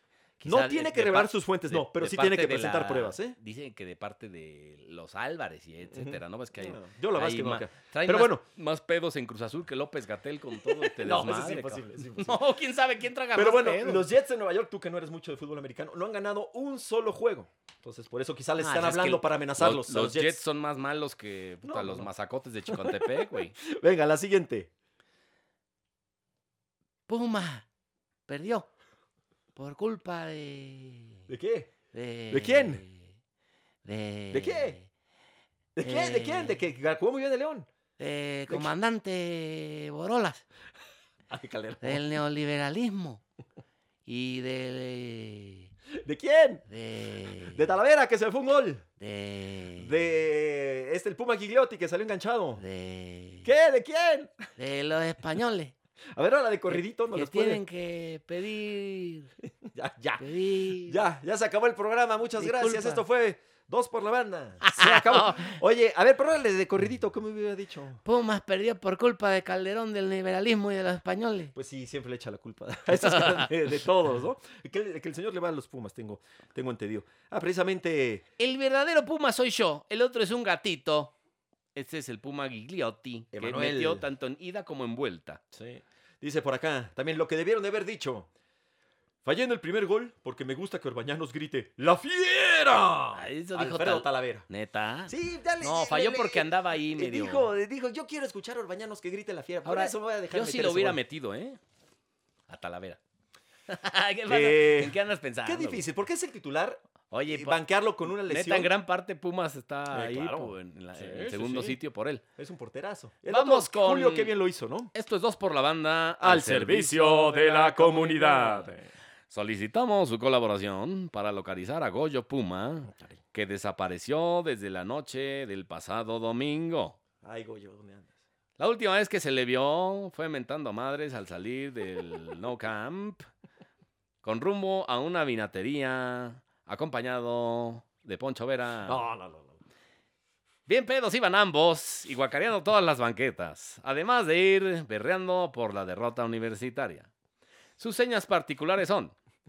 no tiene que revelar sus fuentes, no, pero sí tiene que presentar pruebas, ¿eh? Dicen que de parte de los Álvarez y etcétera, ¿no? Es que hay, No, yo la verdad es hay que no. ma- acá. traen Pero más, bueno. más pedos en Cruz Azul que López Gatel con todo este No, eso es desmadre, imposible, es cabrón. imposible. No, quién sabe quién traga Pero más bueno, pedos? los Jets de Nueva York, tú que no eres mucho de fútbol americano, no han ganado un solo juego. Entonces, por eso quizá les Ah, están es que hablando el- para amenazarlos. Los, a los Jets son más malos que puta, No, los no. mazacotes de Chicontepec, güey. Venga, la siguiente. Puma perdió por culpa de... ¿De qué? ¿De, quién? Eh, De, Eh. ¿De qué? ¿De qué? ¿De quién? ¿De que jugó muy bien de León? De quién? comandante Borolas, Ah, de Calderón. del neoliberalismo y de... ¿De quién? De, De Talavera, que se fue un gol. De... De este, el Puma Gigliotti, que salió enganchado. Eh. de- ¿Qué? ¿De quién? de los españoles. A ver, ahora de corridito no que les puede. tienen que pedir... Ya, ya. pedir... Ah, Ya, ya se acabó el programa. Muchas gracias. Disculpa. Esto fue Dos por la Banda. Se acabó. Oye, a ver, perdónale de corridito. ¿Qué me hubiera dicho? Pumas perdió por culpa de Calderón, del liberalismo y de los españoles. Pues sí, siempre le echa la culpa a estas caras de, de todos, ¿no? Que, que el señor le va a los Pumas, tengo, tengo entendido. Ah, precisamente. El verdadero Puma soy yo, el otro es un gatito. Este es el Puma Gigliotti, Emanuel. que metió tanto en ida como en vuelta. Sí. Dice por acá, también lo que debieron de haber dicho. Fallé en el primer gol porque me gusta que Orbañanos grite ¡La fiera! Ah, eso dijo Alfredo Tal- Talavera. ¿Neta? Sí, dale. no, falló porque andaba ahí medio... Dijo, dijo, yo quiero escuchar a Orbañanos que grite la fiera. Por Ahora, eso voy a dejar Yo sí meter lo ese hubiera gol". metido, ¿eh? A Talavera. ¿Qué pasa? Eh, ¿En qué andas pensando? Qué güey? difícil, porque es el titular Oye, pues, y pa- banquearlo con una neta, lesión. en gran parte Pumas está Eh, ahí claro. pu, en, la- Sí, en el sí, segundo sí. sitio por él. Es un porterazo. El Vamos otro, Julio, con- que bien lo hizo, ¿no? Esto es dos por la banda. Solicitamos su colaboración para localizar a Goyo Puma, que desapareció desde la noche del pasado domingo. Ay, Goyo, ¿dónde andas? La última vez que se le vio fue mentando madres al salir del No Camp, con rumbo a una vinatería, acompañado de Poncho Vera. No, no, no. no. Bien pedos iban ambos y guacareando todas las banquetas, además de ir berreando por la derrota universitaria. Sus señas particulares son